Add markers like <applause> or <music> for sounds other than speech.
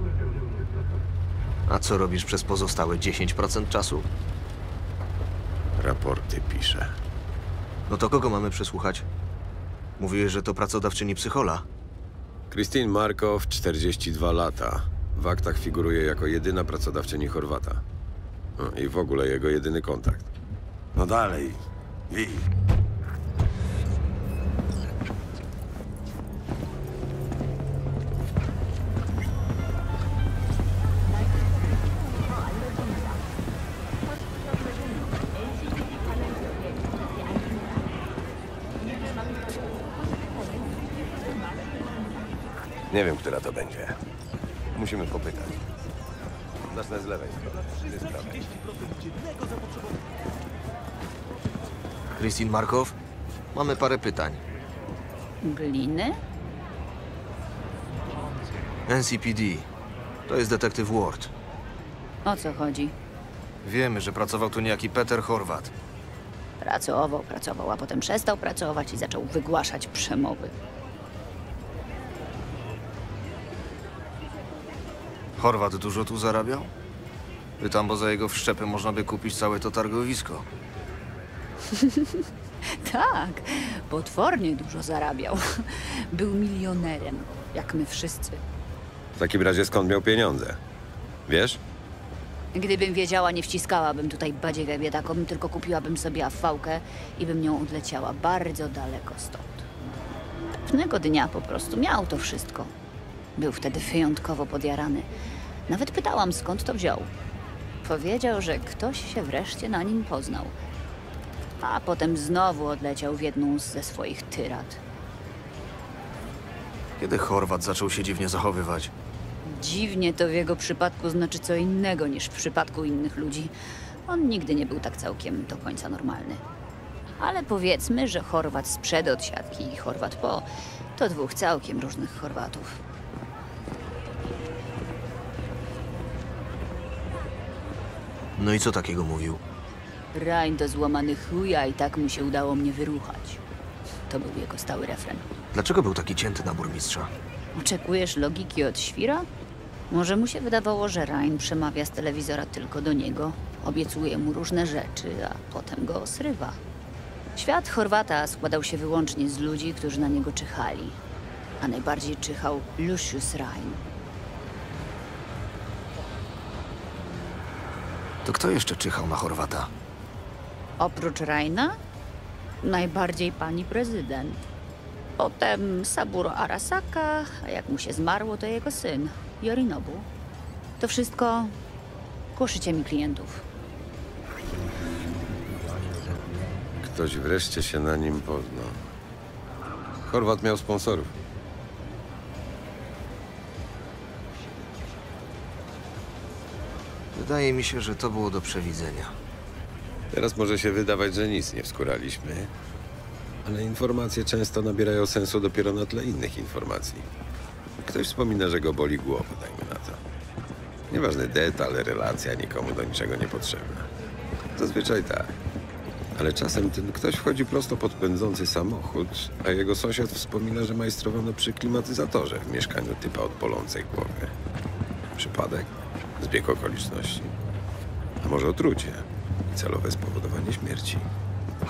A co robisz przez pozostałe 10% czasu? Raporty piszę. No to kogo mamy przesłuchać? Mówiłeś, że to pracodawczyni psychola. Christine Markow, 42 lata. W aktach figuruje jako jedyna pracodawczyni Chorwata. No, I w ogóle jego jedyny kontakt. No dalej. I... Nie wiem, która to będzie. Musimy popytać. Zacznę z lewej. Christine Markow? Mamy parę pytań. Gliny? NCPD. To jest detektyw Ward. O co chodzi? Wiemy, że pracował tu niejaki Peter Horvat. Pracował, pracował, a potem przestał pracować i zaczął wygłaszać przemowy. Horvat dużo tu zarabiał? Pytam, bo za jego wszczepy można by kupić całe to targowisko. <laughs> Tak, potwornie dużo zarabiał. <laughs> Był milionerem, jak my wszyscy. W takim razie skąd miał pieniądze? Wiesz? Gdybym wiedziała, nie wciskałabym tutaj badziewia biedakom, tylko kupiłabym sobie afałkę i bym nią odleciała bardzo daleko stąd. Pewnego dnia po prostu miał to wszystko. Był wtedy wyjątkowo podjarany. Nawet pytałam, skąd to wziął. Powiedział, że ktoś się wreszcie na nim poznał. A potem znowu odleciał w jedną ze swoich tyrad. Kiedy Horvat zaczął się dziwnie zachowywać? Dziwnie to w jego przypadku znaczy co innego niż w przypadku innych ludzi. On nigdy nie był tak całkiem do końca normalny. Ale powiedzmy, że Chorwat sprzed od siatki i Chorwat po to dwóch całkiem różnych Chorwatów. No i co takiego mówił? Rań do złamany chuja i tak mu się udało mnie wyruchać. To był jego stały refren. Dlaczego był taki cięty na burmistrza? Oczekujesz logiki od świra? Może mu się wydawało, że Rain przemawia z telewizora tylko do niego, obiecuje mu różne rzeczy, a potem go osrywa. Świat Chorwata składał się wyłącznie z ludzi, którzy na niego czyhali. A najbardziej czyhał Lucius Rain. To kto jeszcze czyhał na Chorwata? Oprócz Raina? Najbardziej pani prezydent. Potem Saburo Arasaka, a jak mu się zmarło, to jego syn, Yorinobu. To wszystko ku mi klientów. Ktoś wreszcie się na nim poznał. Chorwat miał sponsorów. Wydaje mi się, że to było do przewidzenia. Teraz może się wydawać, że nic nie wskuraliśmy. Ale informacje często nabierają sensu dopiero na tle innych informacji. Ktoś wspomina, że go boli głowa, dajmy na to. Nieważny detal, relacja nikomu do niczego nie potrzebna. Zazwyczaj tak. Ale czasem ten ktoś wchodzi prosto pod pędzący samochód, a jego sąsiad wspomina, że majstrowano przy klimatyzatorze w mieszkaniu typa od bolącej głowy. Przypadek? Zbieg okoliczności. A może otrucie i celowe spowodowanie śmierci.